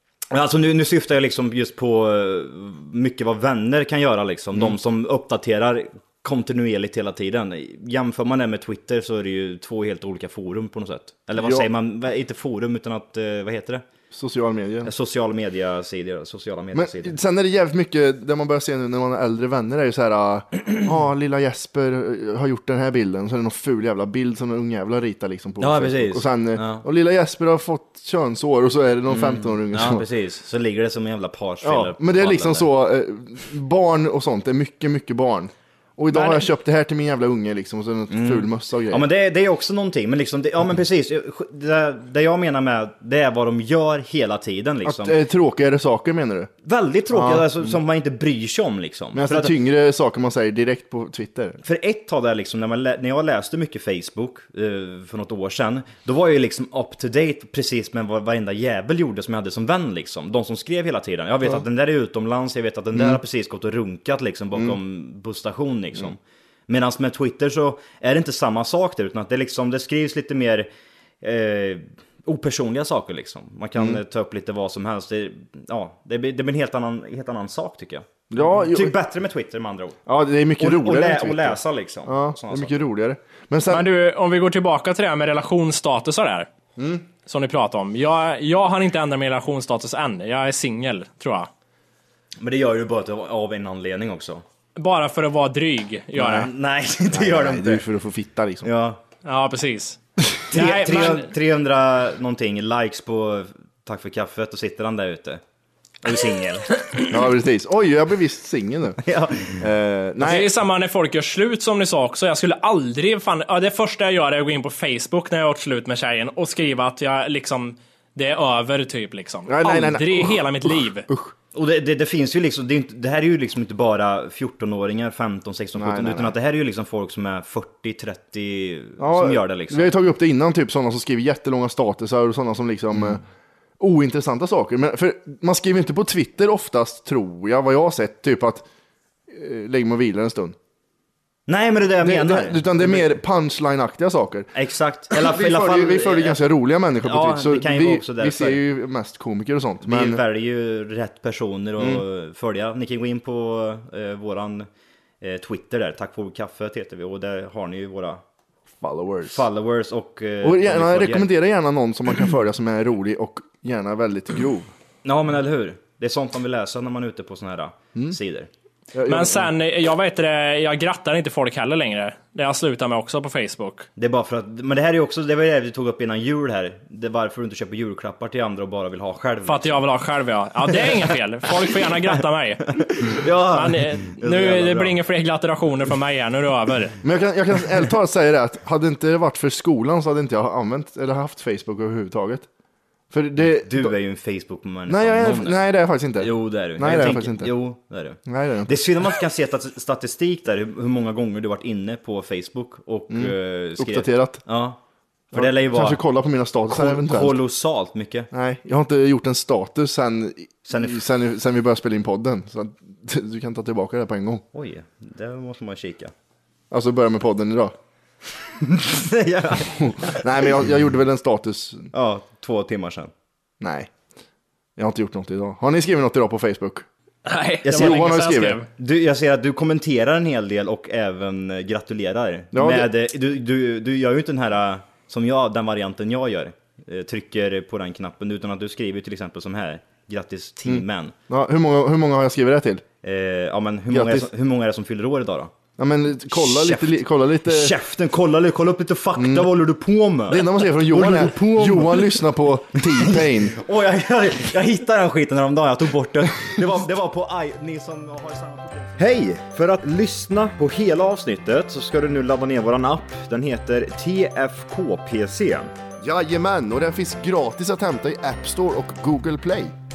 Alltså nu, nu syftar jag liksom just på eh, mycket vad vänner kan göra liksom. Mm. De som uppdaterar kontinuerligt hela tiden. Jämför man det med Twitter så är det ju två helt olika forum på något sätt. Eller vad Ja. säger man? Va- Inte forum utan att, eh, vad heter det? Social media. Social media-sidor, sociala mediesidor. Men sen är det jävligt mycket, det man börjar se nu när man är äldre vänner är ju så här, ah, ah, lilla Jesper eh, har gjort den här bilden, så är det någon ful jävla bild som en ung jävla ritar liksom på Ja, Facebook. precis. Och sen, eh, Ja. Mm. och lilla Jesper har fått könsår och så är det någon 15-åring Ja, som precis. Så ligger det som en jävla parsfiller. Ja, men det är på liksom alla så, eh, barn och sånt, det är mycket, mycket barn. Och idag Men- har jag köpt det här till min jävla unge liksom, och så är det något Mm. ful mössa och grejer. Ja men det, det är också någonting, men liksom, det, Mm. ja men precis. Det, det jag menar med, det är vad de gör hela tiden liksom. Att, eh, tråkigare saker menar du? Väldigt tråkiga, Ja. mm. alltså, som man inte bryr sig om liksom. Men alltså För att- tyngre saker man säger direkt på Twitter. För ett tag där liksom, när, man lä- när jag läste mycket Facebook eh, för något år sedan, då var jag ju liksom up to date precis med vad varenda jävel gjorde som jag hade som vän liksom. De som skrev hela tiden. Jag vet Ja. att den där är utomlands, jag vet att den där Mm. har precis gått och runkat liksom bakom Mm. busstation liksom. Mm. Medan med Twitter så är det inte samma sak där, utan att det liksom, det skrivs lite mer eh, opersonliga saker liksom. Man kan Mm. eh, ta upp lite vad som helst. Det, ja, det, blir- det blir en helt annan, helt annan sak tycker jag. Ja, jo- typ bättre med Twitter med andra ord. Ja, det är mycket Och- och roligare lä- än och Twitter. läsa, liksom. Ja, det Såna är mycket saker. roligare. Men sen... Men du, om vi går tillbaka till det här med relationsstatusar där. Mm. Som ni pratade om. Jag, jag har inte ändrat min relationsstatus än. Jag är singel, tror jag. Men det gör ju bara att- av en anledning också. Bara för att vara dryg, gör Nej, det. nej, det gör det inte. Det är för att få fitta liksom. Ja. Ja, precis. Tre, Nej, tre, men- 300 någonting likes på Tack för kaffet och sitter han där ute. Och är singel. Ja, precis. Oj, jag blir visst singel nu. Eh, Det är nej, samma när folk gör slut som ni sa också. Jag skulle aldrig, fan, ja, det första jag gör är att gå in på Facebook när jag har gjort slut med tjejen och skriva att jag liksom, det är över typ liksom. Nej, nej, nej, nej. aldrig i Usch, hela mitt liv. Och det, det, det finns ju liksom, det, är inte, det här är ju liksom inte bara 14-åringar, 15, 16, 17, Nej, nej, utan nej. att det här är ju liksom folk som är 40, 30, ja, som gör det liksom. Vi har ju tagit upp det innan, typ sådana som skriver jättelånga statusar och sådana som liksom Mm. eh, ointressanta saker. Men för man skriver inte på Twitter oftast, tror jag, vad jag har sett, typ att eh, lägg mig och vila en stund. Nej, men det är det jag menar. Det, utan det är mer punchline-aktiga saker. Exakt. vi följer, vi följer ganska roliga människor på Ja, Twitter, så det kan ju vara vi, också vi därför. ser ju mest komiker och sånt. Vi Men väljer ju rätt personer att Mm. följa. Ni kan gå in på eh, våran eh, Twitter där, Tack för kaffet heter vi och där har ni ju våra followers, followers och... Eh, och vad ni gärna, följer. rekommendera gärna någon som man kan följa som är rolig och gärna väldigt grov. Ja men eller hur? Det är sånt man vill läsa när man är ute på såna här eh, Mm. sidor. Men sen, jag vet det, jag grattar inte folk heller längre. Det har jag slutat med också på Facebook. Det är bara för att, men det här är ju också, det var ju det vi tog upp innan jul här. Det är varför du inte köper julklappar till andra och bara vill ha själv. För att jag vill ha själv ja. Ja, det är inga fel. Folk får gärna gratta mig. Men, eh, nu det blir inga fler gratulationer från mig här, nu är det över. Men jag kan, jag kan ärligt talat säga det att hade inte det varit för skolan så hade inte jag använt eller haft Facebook överhuvudtaget. För det, Du är ju en Facebook-människa. nej, jag är, Någon nej, det är jag faktiskt inte. Jo det är du. Nej, det är jag tänker- faktiskt inte. Jo det är du. Nej, det är jag inte. Det är synd om man inte kan se stat- statistik där, hur hur många gånger du varit inne på Facebook och Mm. eh, skrev. Uppdaterat. Ja. För Ja, det lär ju vara... Kanske kolla på mina statusar kol- eventuellt. Kolossalt mycket. Nej, jag har inte gjort en status sen, sen, sen, vi började spela in podden. Så att, du kan ta tillbaka det på en gång. Oj, där måste man kika. Alltså börja med podden idag. Nej, men jag, jag gjorde väl en status. Ja, två timmar sedan. Nej, jag har inte gjort något idag. Har ni skrivit något idag på Facebook? Nej, jag det ser, var länge sedan jag skrev. Du, jag ser att du kommenterar en hel del och även eh, gratulerar. Ja, med, eh, du, du, du gör ju inte den här, eh, som jag, den varianten jag gör, eh, trycker på den knappen, utan att du skriver till exempel som här, grattis Mm. timmen. Ja, hur, många, hur många har jag skrivit det till? Eh, ja men hur många, är, Grattis. som- hur många är det som fyller år idag då? Ja, men kolla Käft. lite, li, kolla lite. Mm. Käften, kolla, li- kolla upp lite fakta, vad håller du på med? Det enda man ser från Vad Johan håller är, du på med? Johan lyssnar på T-Pain. Åh, jag, jag, jag hittade den skiten häromdagen, jag tog bort den. Det var, det var på I, ni som har samma problem. Hej! För att lyssna på hela avsnittet så ska du nu ladda ner våran app. Den heter TFKPC. Jajamän, och den finns gratis att hämta i App Store och Google Play.